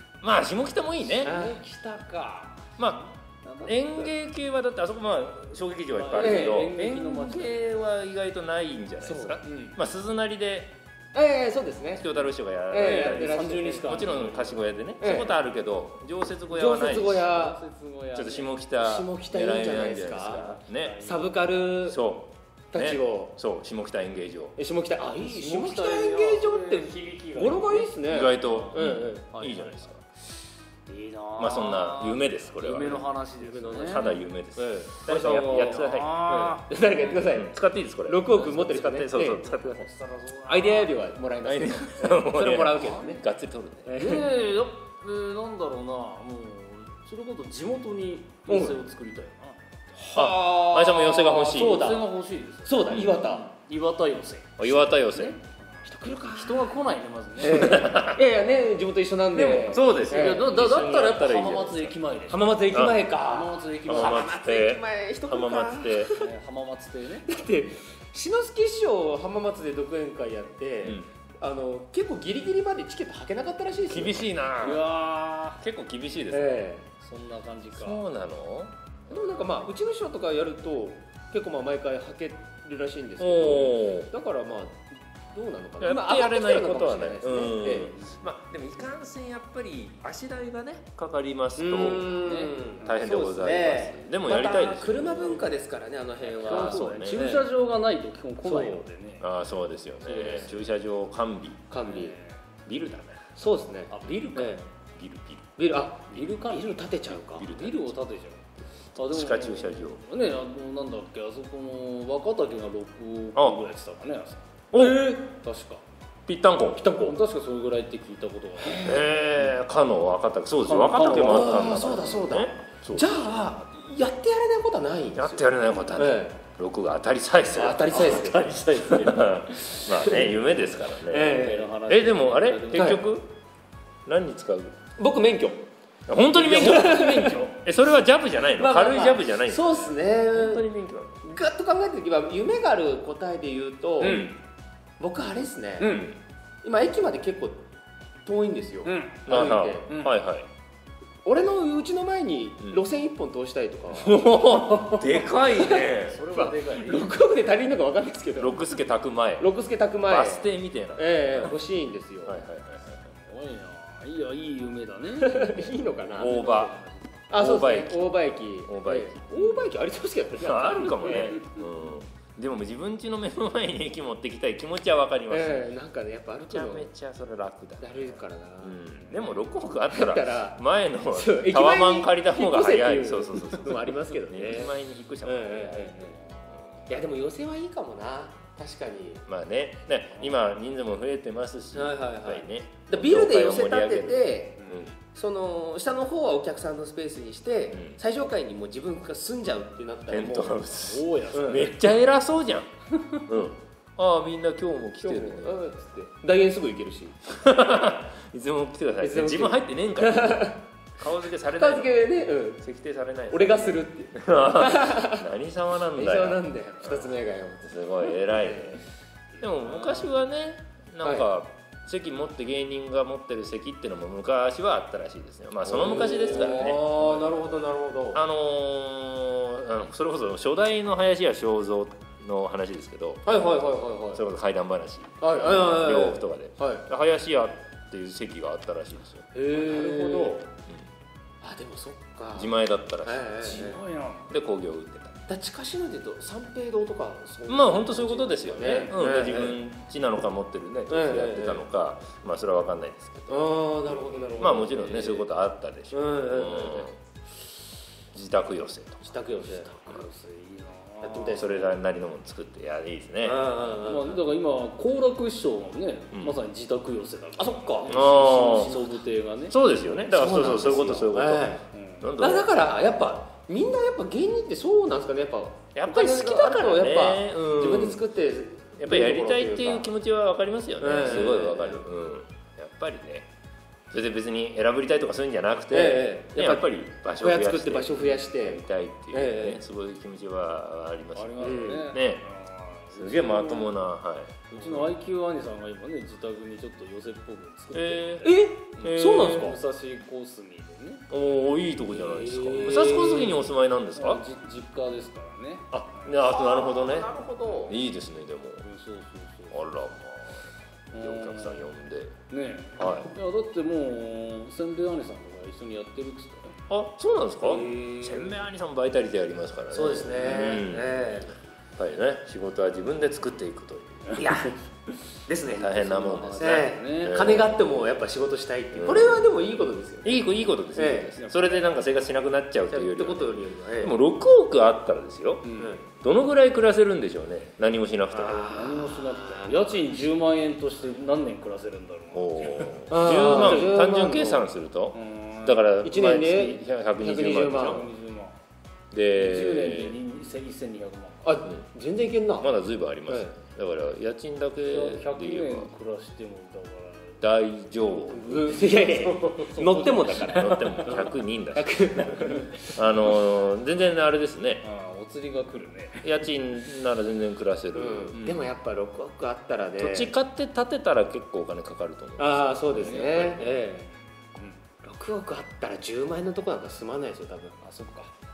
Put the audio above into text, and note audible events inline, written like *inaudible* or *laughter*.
まあ下北もいいねあ来たかまあ演芸系はだってあそこまあ小劇場はいっぱいあるけど、ええ演劇の演街芸は意外とないんじゃないですか、そううんまあ鈴なりでええそうですね京太郎師匠がやらええれたやってり、らっしゃ30日間もちろん貸し小屋でね、ええそういうことあるけど常設小屋は常ないし設小屋ちょっとっ下北下北いいんじゃないですか狙い目なんじゃないですかねサブカルそうたちをそう下北演芸場え下北あいい下北演芸場場って響き語呂がいいですね意外と、ええうんいいじゃないですかいいなまあそんな夢ですこれは夢の話ですねただ夢です、え誰かやそうやってくださいあ誰かやってくださいうん使っていいですこれ6億持ってる人使っねてそうそうええ使ってく *laughs* ださいーそしたらアイデア料はもらいますけどそれもらうけどねがっつり取るねそうだなええやっえーなんだろうなもうそれこそ地元に寄せを作りたいよ *laughs* ああいちゃんも寄せが欲しいそうなだ寄せが欲しいですそようだ岩田岩田寄せ岩田寄せ、人来るか人が来ないねまずねええいやいやね地元一緒なんでそうですえよ、えいやだだだったらやっぱ一緒にや浜ったらいいじゃない松駅前でしょ浜松駅前浜か松駅前浜浜松亭前人浜松亭浜松亭ねだって志の輔師匠浜松で独演会やって、うんあの結構ギリギリまでチケットはけなかったらしいですよ厳しいなうわ結構厳しいですね、えーそんな感じかそうなのえでもなんかまあうちの師匠とかやると結構まあ毎回はけるらしいんですけおどおだからまあどうなのかなやってやれないことはない今上がってきうてるのかもしれないですねえんまあでもいかんせんやっぱり足代がねかかりますえとうん大変でごそうすざいますねでもやりたいでますよた車文化ですからねあの辺あはーそうね駐車場がないと基本来ないのでねああそうですよねそうです駐車場完備管理ビルだねそうですねあビルかええビルビビルあビルかビル建てちゃうかビルビルを建てちゃうあル地下駐車場場ねあのなんだっけあそこの若竹が6億ぐらいって言ったかねあそこお確かぴったんこピタコ確かそれぐらいって聞いたことがあるええかの若竹そうですよかの若竹もあったんだからあーそうだそうだねそうじゃあやってやれないことはないんですよやってやれないことはねえ6が当たりさえすれば当たりさえです大したいですね *laughs* まあね夢ですからねえ夢の話えでもあれはい結局何に使う僕免許本当に免許免許えそれはジャブじゃないのまあまあまあ軽いジャブじゃないのそうっすねに免許ガッと考えた時は夢がある答えで言うと、うん僕あれですね、うん今駅まで結構遠いんですよ、うんあ歩いてはうんはいはい俺のうちの前にうん路線一本通したいとか、おおでかいねそれはでかい六6億で足りんのか分かんないですけど六助宅前六助宅前バス停みたいなはいええ欲しいんですよ、はいはい多いないいやいい夢だねいいのかなはい大場あそうですね大大場駅大場駅ええ大場駅ありそうですけどねあるかもねうんでも自分家の目の前に駅持ってきたい気持ちはわかりますめええなんかねやっぱ歩くちゃのめちゃそれ楽だだるいからな、うんでも6億あっただったらら前のそう駅前にタワマン借りた方が早引っい越そせっうていうそうそうそうのもありますけどね駅前に引っ越したえ方がええ早いえええいやでも寄せはいいかもな確かにまあねね今人数も増えてますしはいはいはいやっぱりねだからビルで寄せ立て業界を盛り上げるてその下の方はお客さんのスペースにして、うん最上階にもう自分が住んじゃうってなったうらもんペンうトハウスそうやうんめっちゃ偉そ *laughs* うじゃん。うん。ああみんな今日も来て今日もるね。うんっつって大円すぐ行けるしいつも来てください。いつでも来自て分入ってねえんから。 *laughs* 顔付けされな片い。付けね、うん、設定されない。俺がするっていう何様なん印だ象なよ。んだよ二つ目がよすごい偉いね。でも昔はねなんか席持って芸人が持ってる席っていうのも昔はあったらしいですねまあその昔ですからねああなるほどなるほどあのーあのそれこそ初代の林家正蔵の話ですけどはいはいはいはいそれこそ怪談話はいはいはい洋はい服とかではい林家っていう席があったらしいですよへえなるほあでもそっか自前だったらしはいはいはいすごいないで興行を売ってただ近しいので言うと三平堂とかそうまあ本当そういうことですよね、ねうんね自分家なのか持ってるね土地でやってたのか、まあそれは分かんないですけど、ああなるほどなるほどまあもちろんねそういうことあったでしょう、うんうんうんうん自宅寄せと自宅用でややっっててみたいみたいですそれなりのもの作っていやいいですね、あまああ、だから今好楽師匠のね、うんまさに自宅寄せだからあそっかあしのぶ亭がねそうですよねだからそうそうそういうなこんとですそうよいうこと、はいうんなんだあろうだからやっぱみんなやっぱ芸人ってそうなんですかねやっぱやっぱりお金があると好きだからやねっぱ、うん自分で作ってやっぱりやりたいっていう気持ちは分かりますよね、ええすごい分かる、うん、やっぱりねそれで別に選ぶりたいとかそういうんじゃなくて、ええええねややっっぱぱりり場所小を屋増や作っしてて場所増やしてやりたいっていうね、ええそういう気持ちはありますあよりねますね,、ねすげえまともうなはちの IQ 兄さんが今ね自宅にちょっと寄せっぽく作って、いえええーそうなんで武すか蔵小隅でねー、おおいいとこじゃないですかえー武蔵小杉にお住まいなんですかじ実家ですからねあねあとなるほどねなるほどいいですねでもうんそうそうあらまあそうでお客さん呼んでうんねえはいいやだってもうせんべい兄さんとか一緒にやってるっつったよあそうなんですかへーせんべい兄さんバイタリティありますからねそうですね、うんやっえぱりね仕事は自分で作っていくという *laughs* えいやですね大変なもんですねええええ金があってもやっぱ仕事したいっていう、うんこれはでもいいことですよねいいこいいことですね、ええそれでなんか生活しなくなっちゃうというよっりてはことよりはええでも6億あったらですよ、うんうんどのぐらい暮らせるんでしょうね何もしなくてもあ何もしなくて家賃10万円として何年暮らせるんだろうおーあー10 10万万単純計算するとなう、ーんだから一年で毎月120 120万万120万でしょ10で年で1200万あ全然いけんな、まだ随分あります、えだから家賃だけで100言え年ば暮らしてもだから大丈夫いやいや *laughs* 乗ってもだから乗っても100人だしあのー全然あれですねああお釣りが来るね家賃なら全然暮らせる、うんでもやっぱ6億あったらね土地買って建てたら結構お金かかると思うああそうですねええ6億あったら10万円のとこなんか住まないですよ多分あそっか